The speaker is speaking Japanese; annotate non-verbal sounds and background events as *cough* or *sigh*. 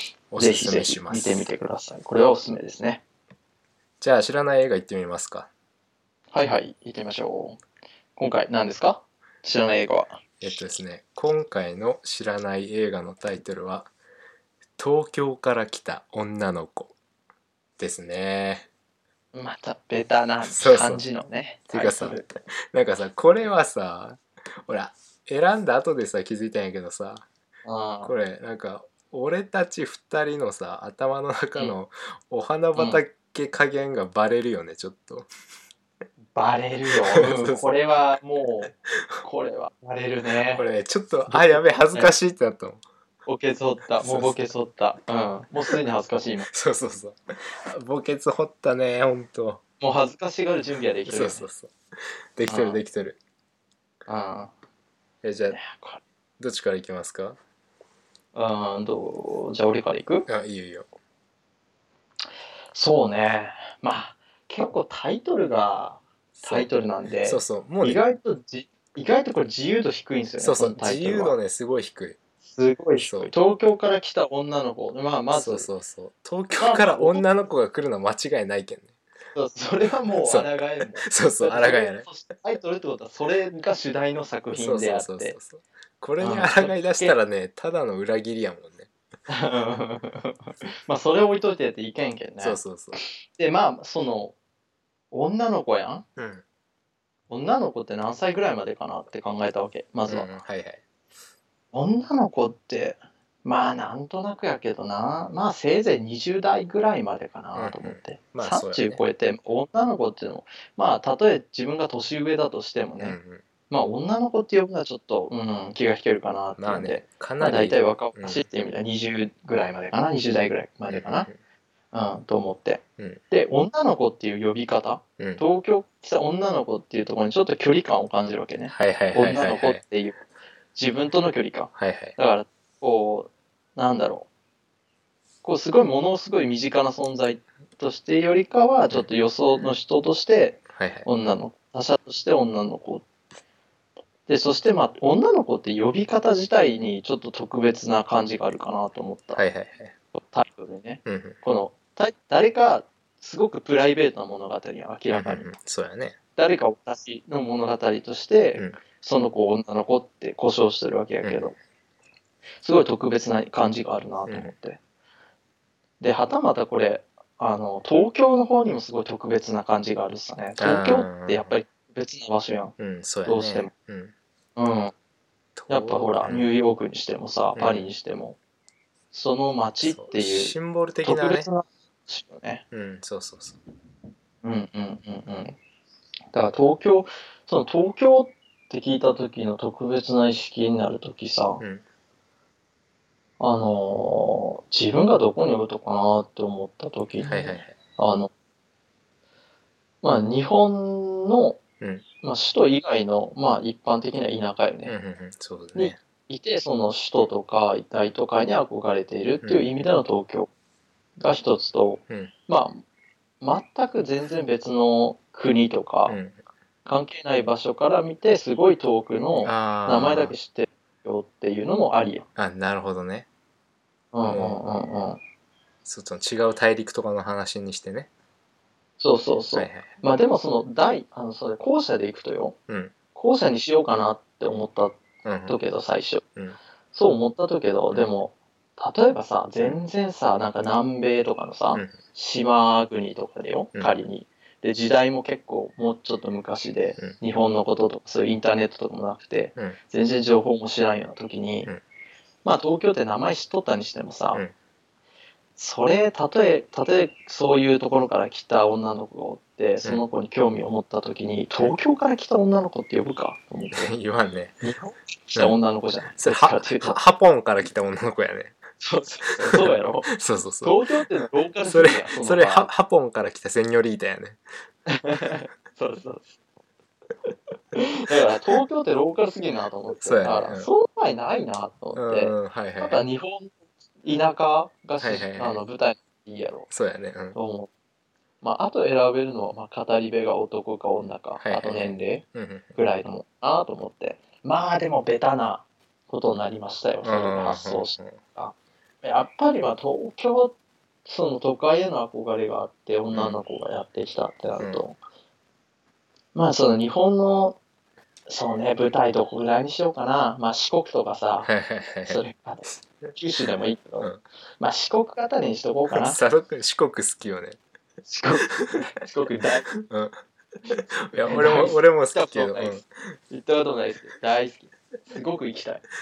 おぜすひすぜめひしま見す。てみてくださいこれはおすすめですねじゃあ知らない映画行ってみますか。はいはい行ってみましょう今回何ですか知らない映画はえっとですね今回の知らない映画のタイトルは「東京から来た女の子」ですね。またベタなそうそう感じのねてかさタイトルなんかさこれはさほら選んだ後でさ気づいたんやけどさあこれなんか俺たち2人のさ頭の中のお花畑加減がバレるよねちょっと。ーバレるよ、 *laughs* うんこれはもうこれはバレるねこれねちょっとあや *laughs* べえ恥ずかしいってなったもん。ボケそったもうボケそったうんもうすでに恥ずかしい今そうそうそう。墓穴掘ったねほんと。もう恥ずかしがる準備はできてるそうそよねうそう。できてあるーできてる。うんえじゃあいやこれどっちからいきますかあーどうじゃあ俺から行くあいいよいいよ。そうねまあ結構タイトルがタイトルなんでそうそうもうね意外とじ意外とこれ自由度低いんですよねそうそうこのタイ自トル由は度ねすごい低いすごい低いそう東京から来た女の子まあまずそうそうそう東京から女の子が来るのは間違いないけんねそうそれはもうそう抗えんもんそうそう抗えないそしてタイトルってことはそれが主題の作そ品うでそあうっそうてそうこれに抗い出したらねただの裏切りやもんねまあそれ置いといてっていけんけんねそうそうそうでまあその女の子やんうん女の子って何歳ぐらいまでかなって考えたわけまずは、うんはいはい女の子ってまあなんとなくやけどなまあせいぜい20代ぐらいまでかなと思って、うんまあそうやね30超えて女の子っていうのもまあたとえ自分が年上だとしてもうんね、うんまあ女の子って呼ぶのはちょっと、うん、気が引けるかなっていまあうんで、ねかまなあり大体若々しいっていう意味では20ぐらいまでかな20代ぐらいまでかな、うんと思って、うんで女の子っていう呼び方うんうん東京来た女の子っていうところにちょっと距離感を感じるわけね、はいはいはいは女いのは子っいていう自分との距離感はいはいだからこうなんだろうこうすごいものすごい身近な存在としてよりかはちょっと予想の人としてはいはい女の子他者として女の子でそしてまあ女の子って呼び方自体にちょっと特別な感じがあるかなと思った、はいはいはいタイトルでねうんうんこのた誰かすごくプライベートな物語は明らかに、うんうんそうやね誰か私の物語として、うんその子を女の子って故障してるわけやけど、うすごい特別な感じがあるなと思って、ではたまたこれあの東京の方にもすごい特別な感じがあるっすね東京ってやっぱり別な場所やん、うんそうやねどうしてもうんうん、やっぱほらうんニューヨークにしてもさうんパリにしても、その街ってそういうシンボル的特なね別なしよね。うん、そうそうそう。うんうんうんうん。だから東京、その東京って聞いた時の特別な意識になる時さ、うんあのー自分がどこにおるとかなって思った時に、はいはいはい。あの、まあ日本の、うんまあ首都以外の、まあ一般的な田舎うよんうんね。うん、そうだね。いて、その首都とか大都会に憧れているっていう意味での東京が一つと、うんまあ、全く全然別の国とか、うん、関係ない場所から見て、すごい遠くのあー名前だけ知ってるよっていうのもありや。あ、なるほどね。うんうんうんうん。そうその違う大陸とかの話にしてね。そうそうそう。はいはい。まあでもその大、あの、それ、校舎で行くとよ、うん。校舎にしようかなって思ったうん、とけど、最初。うんそう思ったとけど、うんでも、例えばさ、全然さ、なんか南米とかのさ、うん島国とかでよう、ん仮に。で、時代も結構、もうちょっと昔で、日本のこととか、そういうインターネットとかもなくて、うん全然情報も知らんような時に、うんまあ東京って名前知っとったにしてもさ、うんそれ、たとえ、たとえそういうところから来た女の子がおって、その子に興味を持った時に、東京から来た女の子って呼ぶかと思って。うん言わんね。日本から来た女の子じゃん。それどっちかは、っていうとは、ハポンから来た女の子やね。 *laughs* そうそうそうそうやろ。そうそうそう。東京ってローカルそれすぎや、んそれ、なハハポンから来たセニョリータやね。そうそうそう。だから東京ってローカルすぎるなと思って、そうやだねからうんそんなんないなとう思って、ん、はいたはだい。日本田舎がし、はいはいはいあの舞台いいやろそうやね。うんと思う。まあ、あと選べるのは、まあ、語り部が男か女はか、いはいあと年齢うんうん。ぐらいのもんなと思って、まあでもベタなことになりましたよ、それで発想して。うんうんやっぱりまあ東京その都会への憧れがあって女の子がやってきたってなると、まあその日本のそうね舞台どこぐらいにしようかなまあ四国とかはさ、いはいはいそれ *laughs* あの九州でもいいけど、うんまあ四国あたりにしとこうかはい。*laughs* な佐野君、四国好きよね。四国四国大うん。いや、俺も、俺も好きけど。行ったことうないんです行ったことないですけど大好きすごく行きたい